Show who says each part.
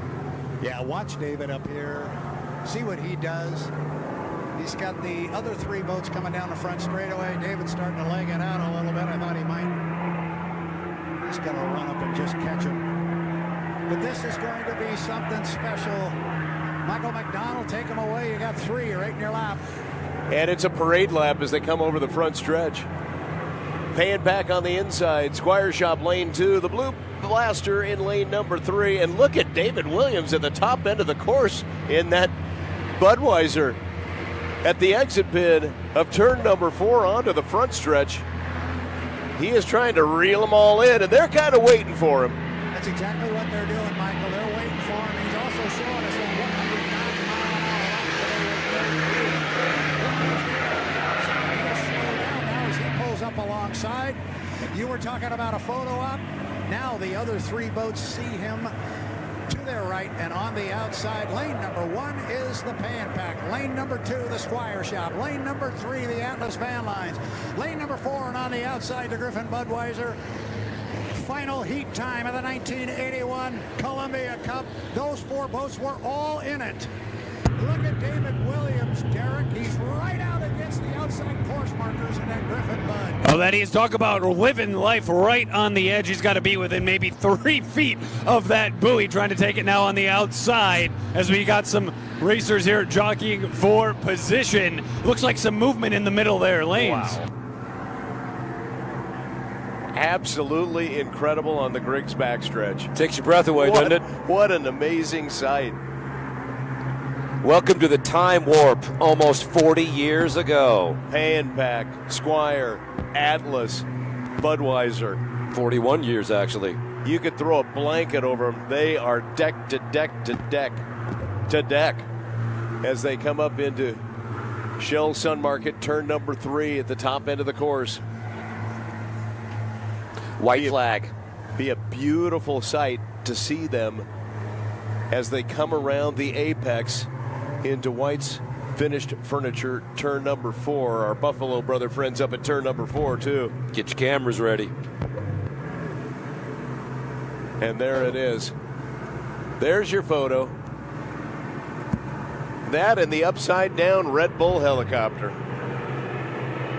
Speaker 1: Yeah, watch David up here. See what he does. He's got the other three boats coming down the front straightaway. David's starting to leg it out a little bit. I thought he might. He's going to run up and just catch him. But this is going to be something special. Michael McDonald, take him away. You got three right in your lap.
Speaker 2: And it's a parade lap as they come over the front stretch. Pay 'n Pak on the inside. Squire Shop lane two. The blue blaster in lane number three. And look at David Williams at the top end of the course in that Budweiser at the exit pin of turn number four onto the front stretch. He is trying to reel them all in, and they're kind of waiting for him.
Speaker 1: That's exactly what they're doing, Michael. They're waiting for him. He's also showing us that 109 mile an hour lap today was very He'll slow down now as he pulls up You were talking about a photo op. Now the other three boats see him to their right and on the outside. Lane number one is the Pay 'n Pak. Lane number two, the Squire Shop. Lane number three, the Atlas Van Lines. Lane number four, and on the outside, the Griffin Budweiser final heat time of the 1981 Columbia Cup. Those four boats were all in it. Look at David Williams, Derek. He's right out
Speaker 3: Oh, that is talk about living life right on the edge. He's got to be within maybe three feet of that buoy, trying to take it now on the outside as we got some racers here jockeying for position. Looks like some movement in the middle there, lanes.
Speaker 2: Wow. Absolutely incredible on the Griggs backstretch.
Speaker 4: Takes your breath away,
Speaker 2: What,
Speaker 4: doesn't it?
Speaker 2: what an amazing sight.
Speaker 4: Welcome to the time warp almost 40 years ago.
Speaker 2: Pay 'n Pak, Squire, Atlas, Budweiser.
Speaker 4: 41 years, actually.
Speaker 2: You could throw a blanket over them. They are deck to deck to deck to deck as they come up into Shell Sun Market, turn number three at the top end of the course.
Speaker 4: White
Speaker 2: Be a-
Speaker 4: flag.
Speaker 2: Be a beautiful sight to see them as they come around the apex into White's finished furniture, turn number four. Our Buffalo brother friends up at turn number four, too.
Speaker 4: Get your cameras ready.
Speaker 2: And there it is. There's your photo. That and the upside down Red Bull helicopter.